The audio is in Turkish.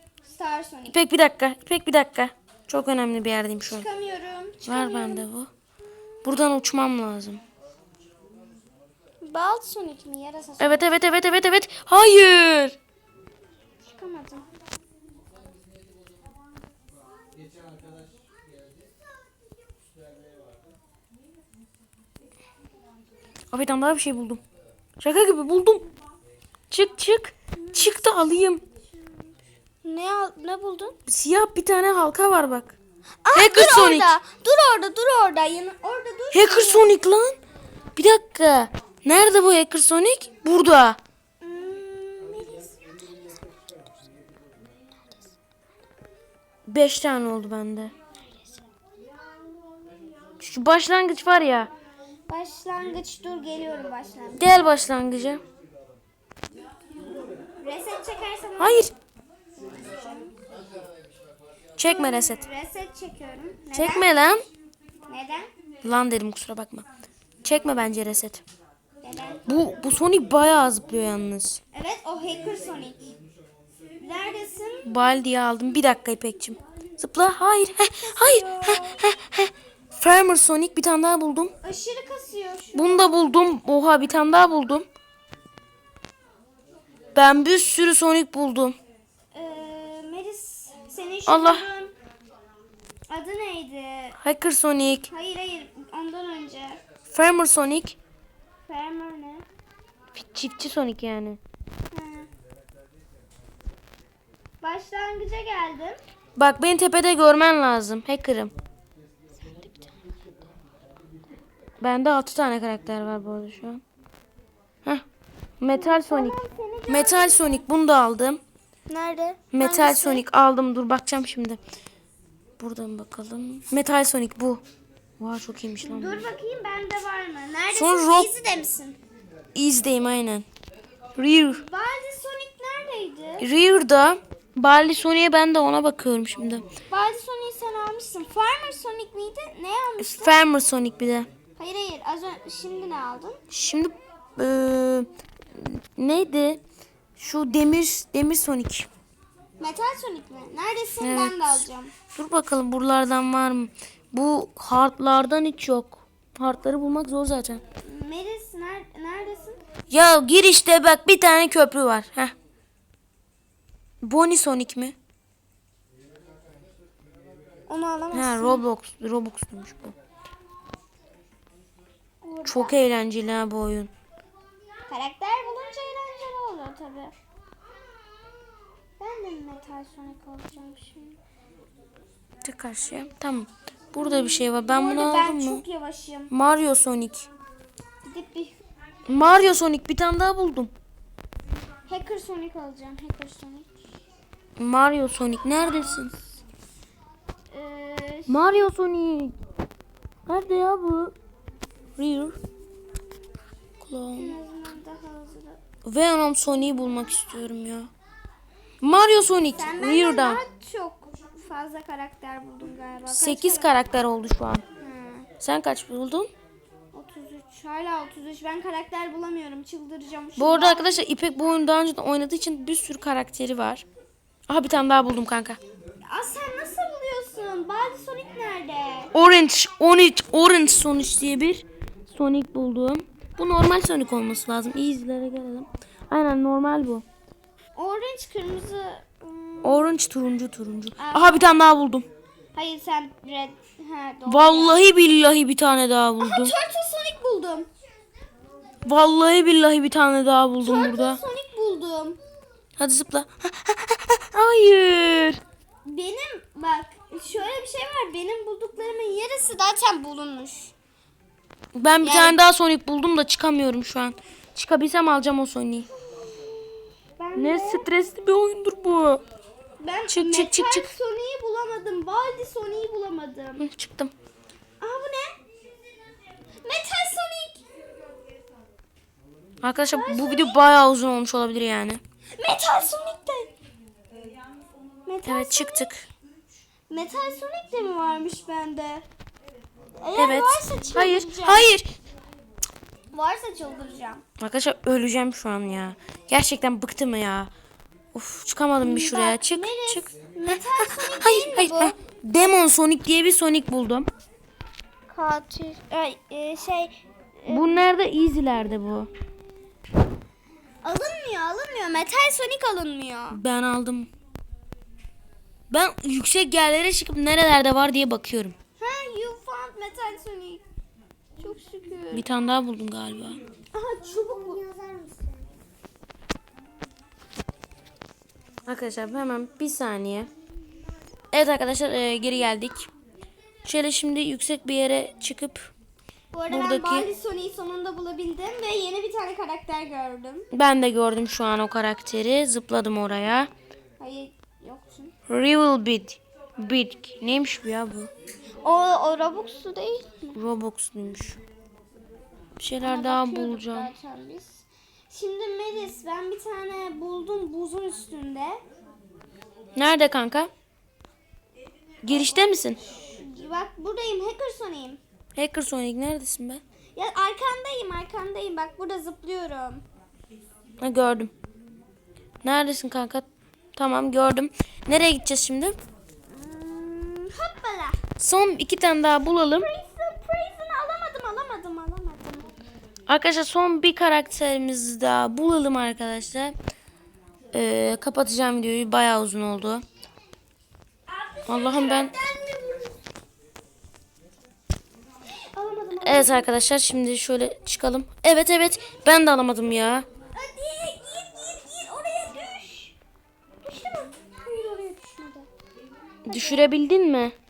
Star Sonic. İpek bir dakika. İpek bir dakika. Çok önemli bir yerdeyim şu an. Çıkamıyorum. Var Çıkamıyorum. bende bu. Buradan uçmam lazım. Balt Sonic mi? Yarasa Sonic. Evet evet evet evet evet. Hayır. Çıkamadım. Abi daha bir şey buldum. Şaka gibi buldum. Çık çık. Çık da alayım. Ne al- ne buldun? Siyah bir tane halka var bak. Aa, Hacker dur Sonic. orada. Dur orada, dur orada. Yanı, orada dur. Hacker Sonic lan. Bir dakika. Nerede bu Hacker Sonic? Burada. Hmm. Beş tane oldu bende. Şu başlangıç var ya. Başlangıç dur geliyorum başlangıç. Gel başlangıca. Reset çekersen Hayır. Çekme reset. Reset çekiyorum. Neden? Çekme lan. Neden? Lan dedim kusura bakma. Çekme bence reset. Neden? Bu bu Sonic bayağı zıplıyor yalnız. Evet o Hacker Sonic. Neredesin? Baldi'yi aldım. Bir dakika İpekçim. Zıpla. Hayır. Heh, hayır. Heh, heh, heh. Farmer Sonic bir tane daha buldum. Aşırı kasıyor şu. Bunu da buldum. Oha bir tane daha buldum. Ben bir sürü Sonic buldum. Senin şu Allah. adı neydi? Hacker Sonic. Hayır hayır ondan önce. Farmer Sonic. Farmer ne? Çiftçi Sonic yani. Ha. Başlangıca geldim. Bak beni tepede görmen lazım. Hacker'ım. Bende 6 tane karakter var bu arada şu an. Heh. Metal Sonic. Metal Sonic bunu da aldım. Nerede? Metal Hangisi? Sonic aldım. Dur bakacağım şimdi. Buradan bakalım. Metal Sonic bu. Vay çok iyiymiş lan. Dur bakayım bende var mı? Neredesin? Sonra Rob- Easy'de misin? İzdeyim aynen. Rear. Baldi Sonic neredeydi? Rear'da. Barley Sonic'e ben de ona bakıyorum şimdi. Baldi Sonic'i sen almışsın. Farmer Sonic miydi? Ne almıştın? Farmer Sonic bir de. Hayır hayır az önce şimdi ne aldın? Şimdi eee, neydi? Şu demir demir Sonic. Metal Sonic mi? Neredesin? Evet. Ben de alacağım. Dur bakalım buralardan var mı? Bu hardlardan hiç yok. Hardları bulmak zor zaten. Melis ner- neredesin? Ya gir işte bak bir tane köprü var. Heh. Bonnie Sonic mi? Onu alamazsın. Ha Roblox. Robux'muş bu. Orada. Çok eğlenceli ha bu oyun. Karakter bulunca olur tabi. Ben de Metal Sonic alacağım şimdi. Tek karşıya. Tamam. Burada bir şey var. Ben Bu bunu aldım ben mı? çok yavaşım. Mario Sonic. Gidip bir Mario Sonic bir tane daha buldum. Hacker Sonic alacağım. Hacker Sonic. Mario Sonic neredesin? Ee, Mario Sonic. Nerede ya bu? Rear. Clone. en azından daha hızlı. Venom Sonic'i bulmak istiyorum ya. Mario Sonic. Sen benden daha çok fazla karakter buldum galiba. Kaç 8 karakter- karakter oldu şu an. Ha, Sen kaç buldun? 33. Hala 33. Ben karakter bulamıyorum. Çıldıracağım. Şu Bu arada arkadaşlar İpek bu oyunu daha önce oynadığı için bir sürü karakteri var. Aha bir tane daha buldum kanka. Aa, sen nasıl buluyorsun? Baldi Sonic nerede? Orange, Orange, Orange Sonic diye bir Sonic buldum. Bu normal Sonic olması lazım. İzlere gelelim. Aynen normal bu. Orange kırmızı. hmm, Orange turuncu turuncu. Aha bir tane daha buldum. Hayır sen red. Ha, doğru. Vallahi billahi bir tane daha buldum. Turtle Sonic buldum. Vallahi billahi bir tane daha buldum Turtle burada. Sonic buldum. Hadi zıpla. Hayır. Benim bak şöyle bir şey var. Benim bulduklarımın yarısı zaten bulunmuş. Ben bir Yani- tane daha Sonic buldum da çıkamıyorum şu an. Çıkabilsem alacağım o Sonic'i. Ne de- stresli bir oyundur bu. ben Çık, çık, çık, Metal çık. Sonic'i bulamadım. Baldi Sonic'i bulamadım. Hı, çıktım. Aa bu ne? Metal Sonic. Arkadaşlar bu video bayağı uzun olmuş olabilir yani. Metal Sonic de. Metal Evet çıktık. Metal Sonic de mi varmış bende? Eğer Evet. varsa Hayır. Hayır. Varsa çıldıracağım. Arkadaşlar öleceğim şu an ya. Gerçekten bıktım ya. Of çıkamadım bir şuraya. Bak, Çık Melis, çık. Metal Sonic Hayır hayır. bu? ha. Demon Sonic diye bir Sonic buldum. Katil. Ay, e, şey Bu nerede? Easy'lerde bu. alınmıyor alınmıyor. Metal Sonic alınmıyor. Ben aldım. Ben yüksek yerlere çıkıp nerelerde var diye bakıyorum. Metal Sonic. Çok şükür. Bir tane daha buldum galiba. Aha çubuk bu. Arkadaşlar hemen bir saniye. Evet arkadaşlar e, geri geldik. Şöyle şimdi yüksek bir yere çıkıp Bu arada ben Buradaki- Bali Sonic'i sonunda bulabildim ve yeni bir tane karakter gördüm. ben de gördüm şu an o karakteri. Zıpladım oraya. Hayır yoksun. Rival Bid. Bid. Neymiş bu ya bu? O, o Robux'u değil mi? Robux'luymuş. Bir şeyler daha Bakıyorduk bulacağım. zaten biz. Şimdi Melis ben bir tane buldum buzun üstünde. Nerede kanka? Girişte misin? Bak buradayım Hacker Sonic'im. Hacker Sonic neredesin be? Ya arkandayım arkandayım bak burada zıplıyorum. Ha, gördüm. Neredesin kanka? Tamam gördüm. Nereye gideceğiz şimdi? Son iki tane daha bulalım. Prison, Prison'ı alamadım alamadım alamadım. Arkadaşlar son bir karakterimizi daha bulalım arkadaşlar. Ee, kapatacağım videoyu. Bayağı uzun oldu. Allah'ım ben... Evet arkadaşlar şimdi şöyle çıkalım. Evet evet ben de alamadım ya. Hadi gir gir gir oraya düş. Düştü mü? Hayır oraya düşmedi. Düşürebildin mi?